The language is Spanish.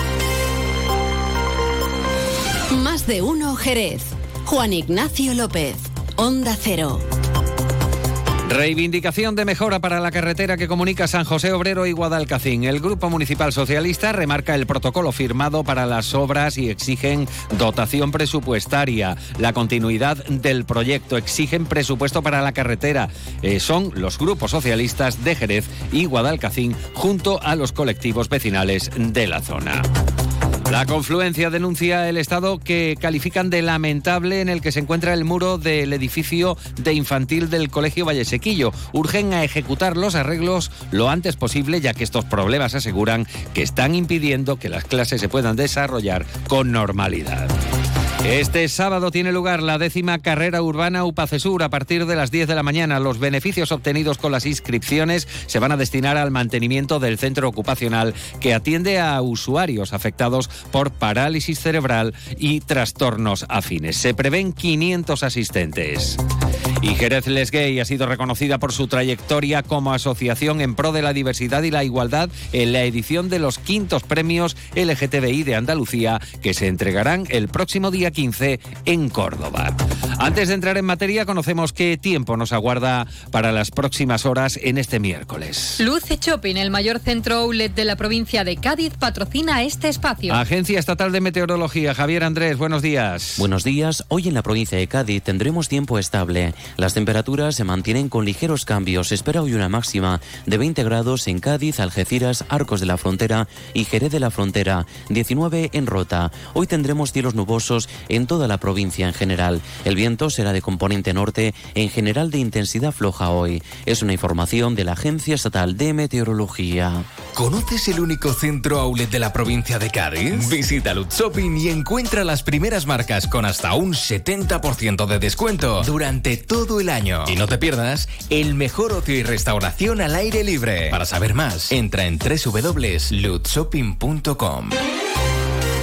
Más de uno Jerez. Juan Ignacio López. Onda Cero. Reivindicación de mejora para la carretera que comunica San José Obrero y Guadalcacín. El Grupo Municipal Socialista remarca el protocolo firmado para las obras y exigen dotación presupuestaria. La continuidad del proyecto exigen presupuesto para la carretera. Eh, son los grupos socialistas de Jerez y Guadalcacín junto a los colectivos vecinales de la zona. La confluencia denuncia el estado que califican de lamentable en el que se encuentra el muro del edificio de infantil del Colegio Vallesequillo. Urgen a ejecutar los arreglos lo antes posible ya que estos problemas aseguran que están impidiendo que las clases se puedan desarrollar con normalidad. Este sábado tiene lugar la décima carrera urbana UPACESUR a partir de las 10 de la mañana. Los beneficios obtenidos con las inscripciones se van a destinar al mantenimiento del centro ocupacional que atiende a usuarios afectados por parálisis cerebral y trastornos afines. Se prevén 500 asistentes. Y Jerez Les Gay ha sido reconocida por su trayectoria como asociación en pro de la diversidad y la igualdad en la edición de los quintos premios LGTBI de Andalucía que se entregarán el próximo día 15 en Córdoba. Antes de entrar en materia, conocemos qué tiempo nos aguarda para las próximas horas en este miércoles. Luce Shopping, el mayor centro outlet de la provincia de Cádiz, patrocina este espacio. Agencia Estatal de Meteorología, Javier Andrés, buenos días. Buenos días. Hoy en la provincia de Cádiz tendremos tiempo estable. Las temperaturas se mantienen con ligeros cambios. Espera hoy una máxima de 20 grados en Cádiz, Algeciras, Arcos de la Frontera y Jerez de la Frontera, 19 en Rota. Hoy tendremos cielos nubosos en toda la provincia en general. El viento será de componente norte, en general de intensidad floja hoy. Es una información de la Agencia Estatal de Meteorología. ¿Conoces el único centro outlet de la provincia de Cádiz? Visita Lutz Shopping y encuentra las primeras marcas con hasta un 70% de descuento durante todo el año. Y no te pierdas el mejor ocio y restauración al aire libre. Para saber más, entra en www.lutzshopping.com.